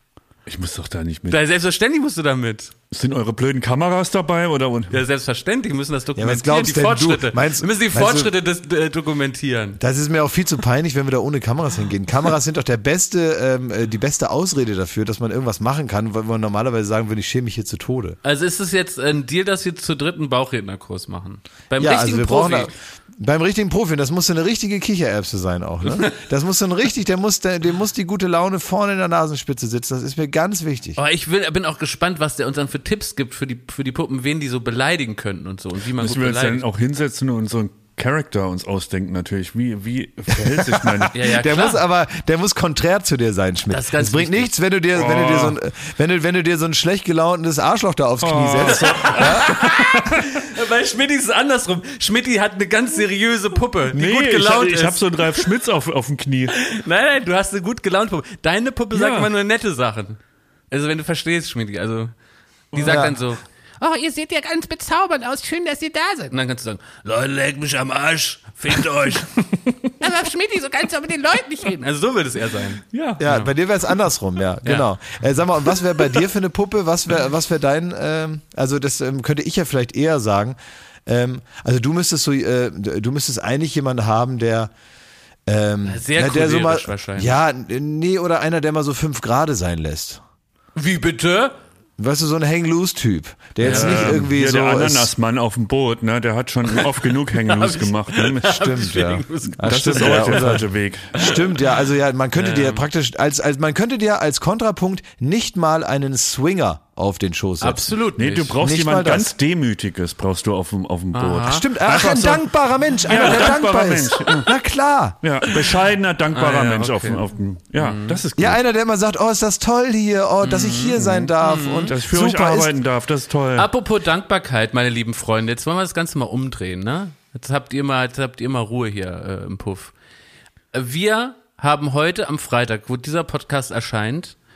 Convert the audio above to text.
Ich muss doch da nicht mit. Da, selbstverständlich musst du da mit. Sind eure blöden Kameras dabei oder? Ja, selbstverständlich müssen das dokumentieren. Ja, was die Fortschritte. Du? Meinst, wir müssen die Fortschritte du, des, äh, dokumentieren. Das ist mir auch viel zu peinlich, wenn wir da ohne Kameras hingehen. Kameras sind doch der beste, ähm, äh, die beste Ausrede dafür, dass man irgendwas machen kann, weil man normalerweise sagen würde, ich schäme mich hier zu Tode. Also ist es jetzt ein Deal, dass wir zu dritten Bauchrednerkurs machen? Beim ja, richtigen also wir Profi. Brauchen da, beim richtigen Profi, das muss so eine richtige Kichererbse sein auch, ne? Das muss so ein richtig, der muss, der, dem muss die gute Laune vorne in der Nasenspitze sitzen. Das ist mir ganz wichtig. Aber ich will, bin auch gespannt, was der uns dann für Tipps gibt für die, für die Puppen, wen die so beleidigen könnten und so und wie man Müssen gut wir beleidigt. uns dann auch hinsetzen und so ein Charakter uns ausdenken natürlich. Wie, wie verhält sich meine. ja, ja, der muss aber, der muss konträr zu dir sein, Schmidt. Das, das bringt wichtig. nichts, wenn du dir, oh. wenn du dir so ein, wenn du, wenn du dir so ein schlecht gelauntes Arschloch da aufs Knie oh. setzt. ja? Bei Schmidt ist es andersrum. Schmidt hat eine ganz seriöse Puppe, die nee, gut gelaunt ich, ist. Ich habe so einen Ralf Schmitz auf, auf dem Knie. Nein, nein, du hast eine gut gelaunte Puppe. Deine Puppe ja. sagt immer nur nette Sachen. Also wenn du verstehst, Schmidt, also die sagt dann so, oh, ihr seht ja ganz bezaubernd aus, schön, dass ihr da seid. Und dann kannst du sagen, Leute, leg mich am Arsch, fickt euch. Aber Schmidti, so kannst du auch mit den Leuten nicht reden. Also so würde es eher sein. Ja, ja, bei dir wäre es andersrum, ja, genau. Ja. Äh, sag mal, und was wäre bei dir für eine Puppe, was wäre was wär dein, ähm, also das ähm, könnte ich ja vielleicht eher sagen, ähm, also du müsstest so, äh, du müsstest eigentlich jemanden haben, der ähm, sehr na, der so mal, wahrscheinlich. Ja, nee, oder einer, der mal so fünf Grade sein lässt. Wie bitte? Weißt du, so ein Hang-Loose-Typ, der jetzt nicht irgendwie ja, so. Der Ananasmann auf dem Boot, ne, der hat schon oft genug Hang-Loose gemacht. Ne? Stimmt, ja. Das stimmt, ist auch der falsche Weg. Stimmt, ja. Also ja, man könnte dir praktisch als, als man könnte dir als Kontrapunkt nicht mal einen Swinger auf den Schoß setzen. Absolut nicht. Nee, du brauchst nicht jemand ganz Demütiges, brauchst du auf dem, auf dem Boot. Aha. Stimmt, ach, ein so, dankbarer Mensch, einer, ja, der dankbar ist. Mensch. Na klar. Ja, bescheidener, dankbarer ah, ja, Mensch okay. auf, auf dem, ja, mhm. das ist gut. Ja, einer, der immer sagt, oh, ist das toll hier, oh, dass ich hier sein darf mhm. und dass ich für euch arbeiten darf, das ist toll. Apropos Dankbarkeit, meine lieben Freunde, jetzt wollen wir das Ganze mal umdrehen, ne? Jetzt habt ihr mal, jetzt habt ihr mal Ruhe hier äh, im Puff. Wir haben heute am Freitag, wo dieser Podcast erscheint,